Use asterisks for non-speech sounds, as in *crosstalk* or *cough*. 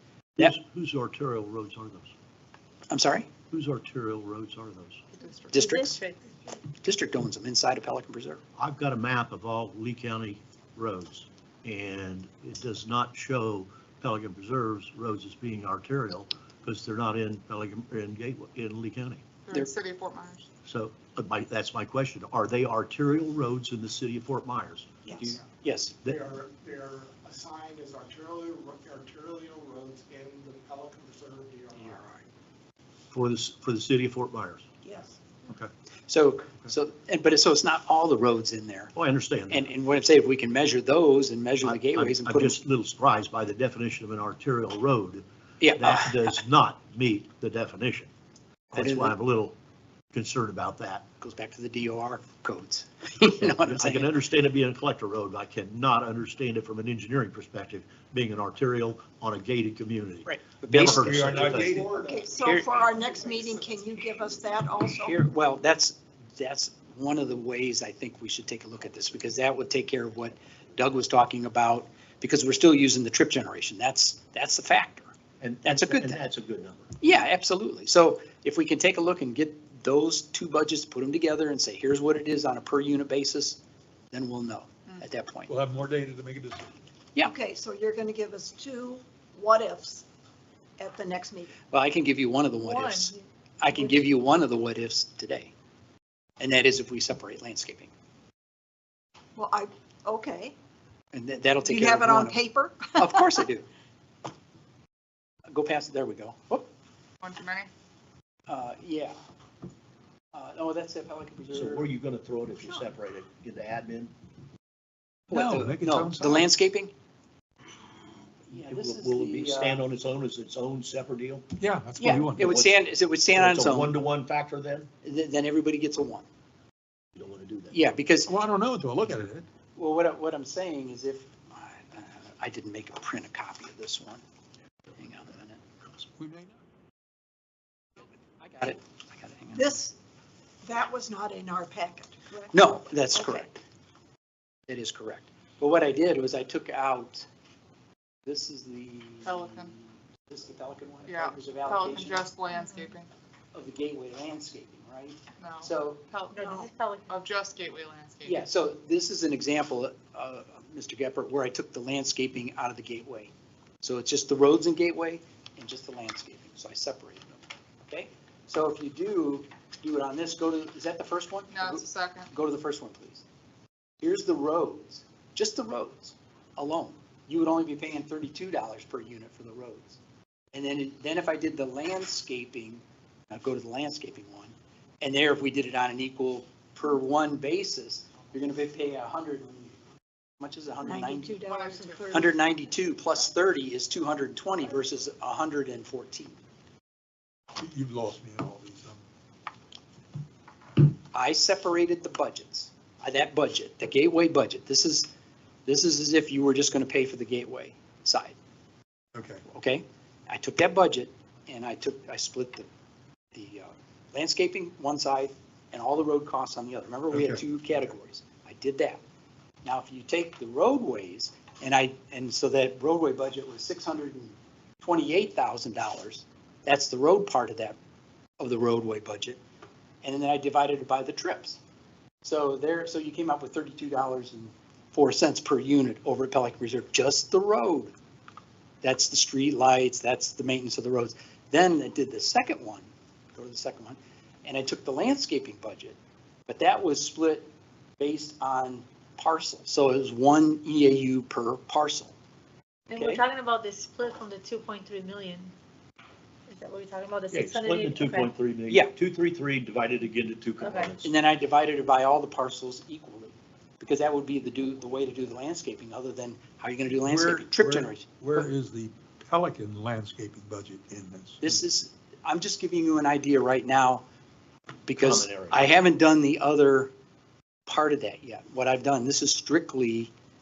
Yep. Whose- Whose arterial roads are those? I'm sorry, Whose arterial roads are those? The district. districts, District. district owns them inside of Pelican Preserve. I've got a map of all Lee County roads, and it does not show Pelican Preserve's roads as being arterial, because they're not in Pelican, in Gateway, in Lee County. They're in They're- the City of Fort Myers. So, but my, that's my question, are they arterial roads in the city of Fort Myers? Yes. Yes, They- They are, they are assigned as arterial, arterial roads in the Pelican Reserve DRI. For this, for the city of Fort Myers? Yes. Okay. So, so, and, but it's, so it's not all the roads in there. Oh, I understand. that. And, and what I'm saying, if we can measure those and measure I- the gateways and I'm- put I'm them, just a little surprised by the definition of an arterial road. yeah. *laughs* That uh, does not meet the definition. That That's is- why I'm a little concerned about that. Goes back to the DOR codes. *laughs* You know what I'm I can saying? understand it being a collector road, but I cannot understand it from an engineering perspective, being an arterial on a gated community. Right. But Never basically- heard of such a thing. Florida. Okay, so Here- for our next meeting, can you give us that also? Here, well, that's, that's one of the ways I think we should take a look at this, because that would take care of what Doug was talking about, because we're still using the trip generation. That's, that's the factor. And That's a good and thing. That's a good number. Yeah, absolutely. So if we can take a look and get those two budgets, put them together and say, here's what it is on a per unit basis, then we'll know at that point. We'll have more data to make a decision. Yeah. Okay, so you're going to give us two what-ifs at the next meeting. Well, I can give you one of the what ifs. One, I can give you one of the what ifs today. And that is if we separate landscaping. Well, I, okay. And that- that'll Do take you care of have it one on of them. paper? Of course I do. Go past, it. there we go. Whoop. One too many? Uh, yeah. Uh, oh, that's at Pelican So where are Preserve. you going to throw it if you Sure. separate it? In the admin? What, No, the- make it No, town the side. landscaping? Yeah, It this is Will will it be, the, uh, stand on its own as its own separate deal? Yeah, that's what we Yeah, want. it would stand, it would stand on its It's a own, one-to-one factor then? Th- then everybody gets a one. You don't want to do that. Yeah, because, Well, I don't know until I look at it. well, what, I- what I'm saying is if, I- uh, I didn't make a print a copy of this one. Hang on a minute. We may not. I got it. I got it. Hang on. This, that was not in our packet, correct? No, that's Okay. correct. That is correct. But what I did was I took out, this is the. Pelican. This is the Pelican one? Yeah, Papers of Pelican allocation just landscaping. of the gateway landscaping, right? No. So, Pel- No, this no, is Of just gateway landscaping. yeah, so this is an example, uh, Mr. Gephardt, where I took the landscaping out of the gateway. So it's just the roads and gateway and just the landscaping. So I separated them, okay? So if you do, do it on this, go to, is that the first one? No, it's a second. Go to the first one, please. Here's the roads, just the roads alone. You would only be paying thirty-two dollars per unit for the roads. And then, then if I did the landscaping, now go to the landscaping one, and there, if we did it on an equal per one basis, you're gonna be paying a hundred, and- how much is a hundred ninety? Ninety-two dollars and thirty. Hundred ninety-two plus thirty is two hundred and twenty versus a hundred and fourteen. You- You've lost me in all these. um, I separated the budgets, uh, that budget, the gateway budget. This is, this is as if you were just going to pay for the gateway side, Okay, okay? I took that budget and I took, I split the, the uh, landscaping one side and all the road costs on the other. Remember, we had Okay. two categories. I did that. Now, if you take the roadways and I, and so that roadway budget was six hundred and twenty-eight thousand dollars. That's the road part of that, of the roadway budget. And then I divided it by the trips. So there, so you came up with thirty-two dollars and four cents per unit over at Pelican Reserve, just the road. That's the street lights, that's the maintenance of the roads. Then I did the second one, go to the second one, and I took the landscaping budget. But that was split based on parcel, so it was one EAU per parcel. And we're Okay. talking about the split from the two point three million. Is that what we're talking about, the Yeah, six hundred? split into 2.3 million. Yeah. 233 divided again to two components. And then I divided it by all the parcels equally, because that would be the do, the way to do the landscaping, other than how you're gonna do landscaping, trip where- generation. Where is the Pelican landscaping budget in this? This is, I'm just giving you an idea right now, because Common area. I haven't done the other part of that yet. What I've done, this is strictly,